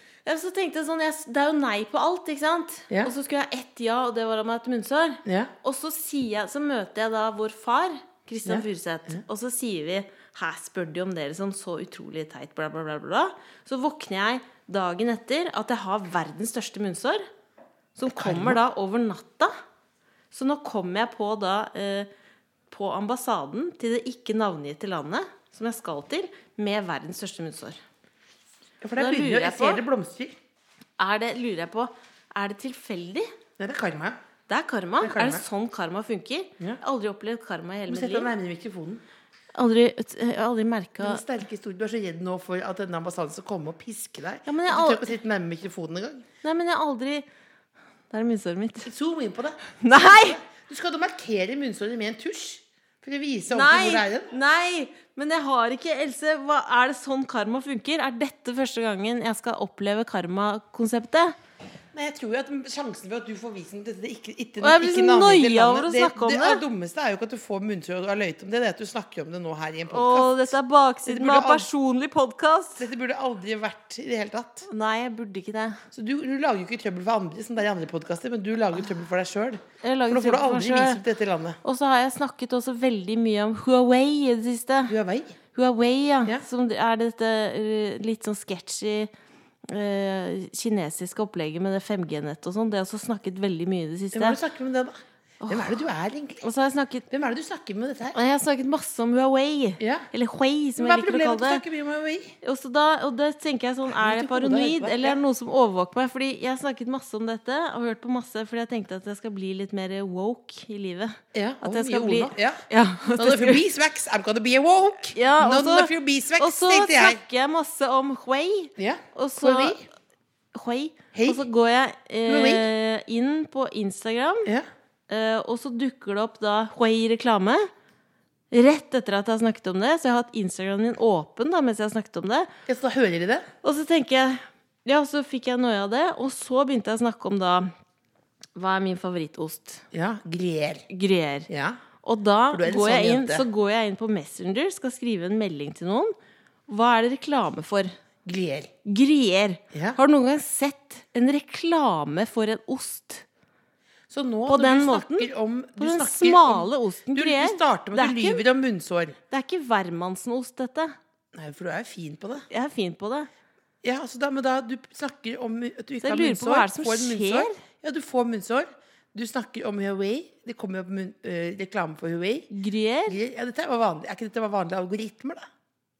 Ja, så tenkte jeg sånn, jeg, Det er jo nei på alt, ikke sant? Ja. Og så skulle jeg ha ett ja, og det var om jeg hadde et munnsår. Ja. Og så, sier jeg, så møter jeg da vår far, Kristian Ja. Furuseth. Og så sier vi Her spør de om dere som så utrolig teit, bla, bla, bla, bla. Så våkner jeg dagen etter at jeg har verdens største munnsår. Som kommer da over natta. Så nå kommer jeg på da eh, på ambassaden til det ikke navngitte landet som jeg skal til, med verdens største munnsår. Ja, For der Da begynner lurer jo jeg Jeg på- ser det blomstrer. Er det, lurer jeg på, er det tilfeldig? Ja, det er karma. ja. Det er karma. Det er er, karma. det sånn karma funker? Ja. Jeg har aldri opplevd karma i hele Du mitt må sette deg liv. nærmere mikrofonen. Aldri, jeg har aldri merka Den sterke historien. Du er så redd nå for at denne ambassaden skal komme og piske deg. Ja, men jeg At du al- tør ikke å sitte nærme mikrofonen engang. Nei, men jeg har aldri Der er munnsåret mitt. Zoom inn på det. Nei! Du skal da markere munnsåret med en tusj. For å vise ordentlig hvor det Nei! er hen. Nei! Men jeg har ikke Else, hva, er det sånn karma funker? Er dette første gangen jeg skal oppleve karmakonseptet? Nei, jeg tror jo at sjansen for at du får visen til dette ikke, ikke, Og jeg blir ikke så navngitte nøya over landet, å snakke om det, det. det dummeste er jo ikke at du får munnsår og har løyet om det, det er at du snakker om det nå her i Å, en podkast. dette er baksiden Burde av al- personlig podkast! Dette burde aldri vært i det hele tatt. Nei, jeg burde ikke det. Så du, du lager jo ikke trøbbel for andre, som det er i andre podkaster, men du lager trøbbel for deg sjøl. Jeg For lager nå får du trøbbel for aldri meg selv. visum til dette landet. Og så har jeg snakket også veldig mye om Huawei i det siste. Du er vei. Huawei, ja. Ja. Som er dette eh, litt sånn sketchy eh, kinesiske opplegget med det 5G-nettet og sånn. Det har jeg også snakket veldig mye i det Hvem er det du siste. snakker med det, da? Hvem er det du er, egentlig? Og så har jeg snakket Hvem er det du snakker med med dette her? jeg har snakket masse om Huawei. Ja. Eller Huawei, som jeg Hva er liker å problemet med at du kalle det. snakker mye med Huawei? Og, så da, og da tenker jeg sånn, er jeg Litt i hodet, paranoid, vet du. eller er det noen som overvåker meg? Fordi jeg har snakket masse om dette, og hørt på masse, fordi jeg tenkte at jeg skal bli litt mer woke i livet. Ja, At og jeg skal mye bli ord nå. Ja. Ja, at None jeg of your skal- beeswax, I'm gonna be a woke. Ja, og None så- of your beeswax, Og så tenkte jeg. snakker jeg masse om Huawei. Ja. Og så Huawei? Huawei. Hei. Og så går jeg eh, Huawei? inn på Instagram, Ja. eh, og så dukker det opp da Huawei-reklame. Rett etter at jeg har snakket om det. Så jeg har hatt Instagramen din åpen da mens jeg har snakket om det. Ja, så da hører de det? Og så tenker jeg Ja, så fikk jeg noe av det. Og så begynte jeg å snakke om da Hva er min favorittost? Ja. Grier. Gruyère. Ja. Og da For du er går, en sånn jeg inn, jente. så går jeg inn på Messenger, skal skrive en melding til noen. Hva er det reklame for? Grier. Gruyère. Ja. Har du noen gang sett en reklame for en ost? Så nå På når den du måten? snakker om På du den snakker smale om, osten du, du gruyère. starter med Det at er du ikke- lyver om munnsår. Det er ikke hvermannsenost, dette. Nei, for du er jo fin på det. Jeg er fin på det. Ja, altså da, men da Du snakker om at du Så jeg ikke har lurer på munnsår. hva er det som får munnsår. skjer? Ja, du får munnsår. Du snakker om Huawei. Det kommer jo opp munn- øh, reklame for Huawei. Gruyère. Ja, dette var vanlig. Er ikke dette var vanlige algoritmer, da?